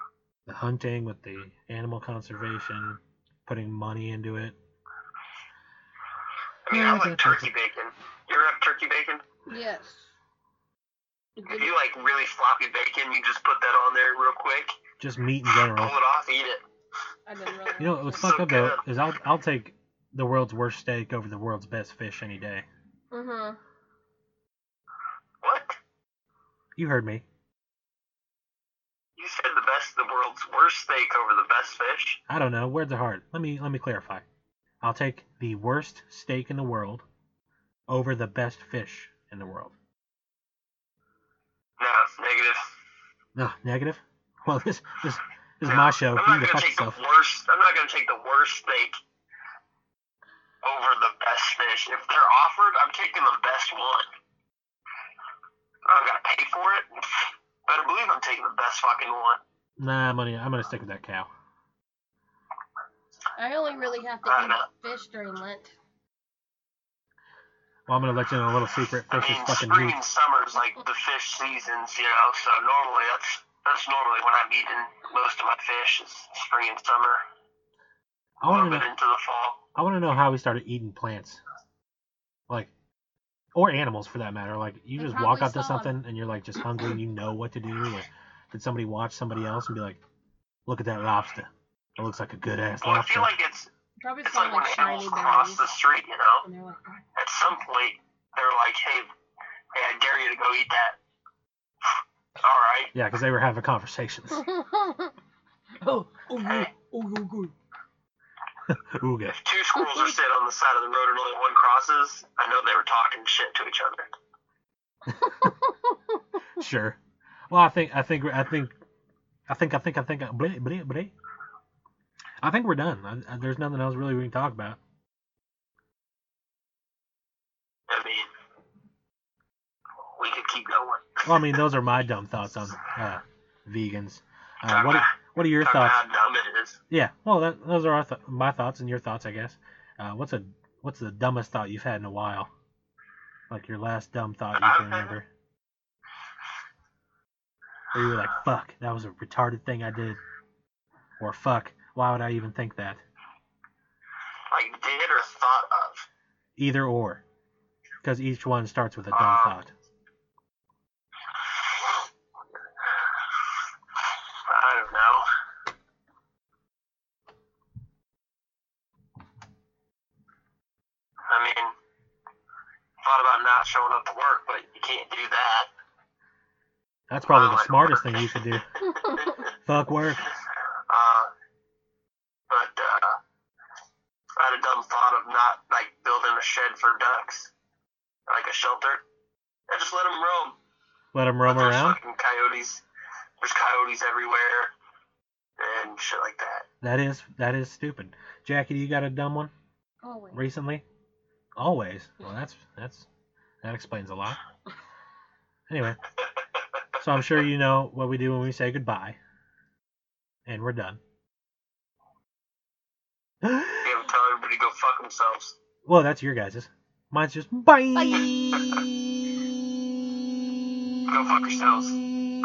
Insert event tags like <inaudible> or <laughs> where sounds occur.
the hunting with the animal conservation, putting money into it. I mean, I like turkey bacon. You ever have turkey bacon? Yes. If you like really floppy bacon, you just put that on there real quick, Just meat in general. pull it off, eat it. I didn't really. You know what's So fucked up though good. is I'll I'll take the world's worst steak over the world's best fish any day. Mhm. What? You heard me. You said the best, the world's worst steak over the best fish? I don't know. Words are hard. Let me let me clarify. I'll take the worst steak in the world over the best fish in the world. No, it's negative. No, negative. <laughs> Well, this this this is No, my show. I'm not gonna fuck take the worst. I'm not gonna take the worst steak over the best fish. If they're offered, I'm taking the best one. I'm gonna pay for it. <laughs> Better believe I'm taking the best fucking one. Nah, money. I'm gonna stick with that cow. I only really have to eat know. fish during Lent. Well, I'm gonna let you know a little secret. I Fish is mean, fucking spring meat. and summer's like the fish seasons, you know. So normally that's that's normally when I'm eating most of my fish is spring and summer. I A want to know. into the fall. I want to know how we started eating plants, like, or animals for that matter. Like, you They just walk up to saw- something and you're like just hungry and you know what to do. Or did somebody watch somebody else and be like, "Look at that lobster. It looks like a good ass Well, I lobster." feel like it's Probably it's smell like when like shiny animals cross the street, you know. Like. At some point, they're like, "Hey, hey, I dare you to go eat that." All right. Yeah, because they were having conversations. <laughs> <laughs> oh, oh, oh good, oh, good, good. Ooh, good. If two squirrels are sitting on the side of the road and only one crosses, I know they were talking shit to each other. <laughs> Sure. Well, I think I think I think I think I think I think bleh, bleh, bleh. I think we're done. I, I, there's nothing else really we can talk about. I mean, we could keep going. Well, I mean, those are my dumb thoughts on uh, vegans. Uh, what are, what are your thoughts? how dumb it is. Yeah, well, that, those are our th- my thoughts and your thoughts, I guess. Uh, what's a what's the dumbest thought you've had in a while? Like your last dumb thought you can remember? Or you were like, "Fuck, that was a retarded thing I did," or "Fuck, why would I even think that?" Like did or thought of. Either or, because each one starts with a dumb Uh, thought. I don't know. I mean, not showing up to work, but you can't do that. That's probably the smartest thing you could do. <laughs> Fuck work. Uh, but uh, I had a dumb thought of not like building a shed for ducks, like a shelter. I just let them roam. Let them roam But there's around. Fucking coyotes. There's coyotes everywhere and shit like that. That is that is stupid. Jackie, you got a dumb one Always. recently? Always. Well, that's that's that explains a lot. Anyway, so I'm sure you know what we do when we say goodbye, and we're done. Tell everybody to go fuck themselves? well, that's your guys's. Mine's just bye. Bye. Go fuck yourselves.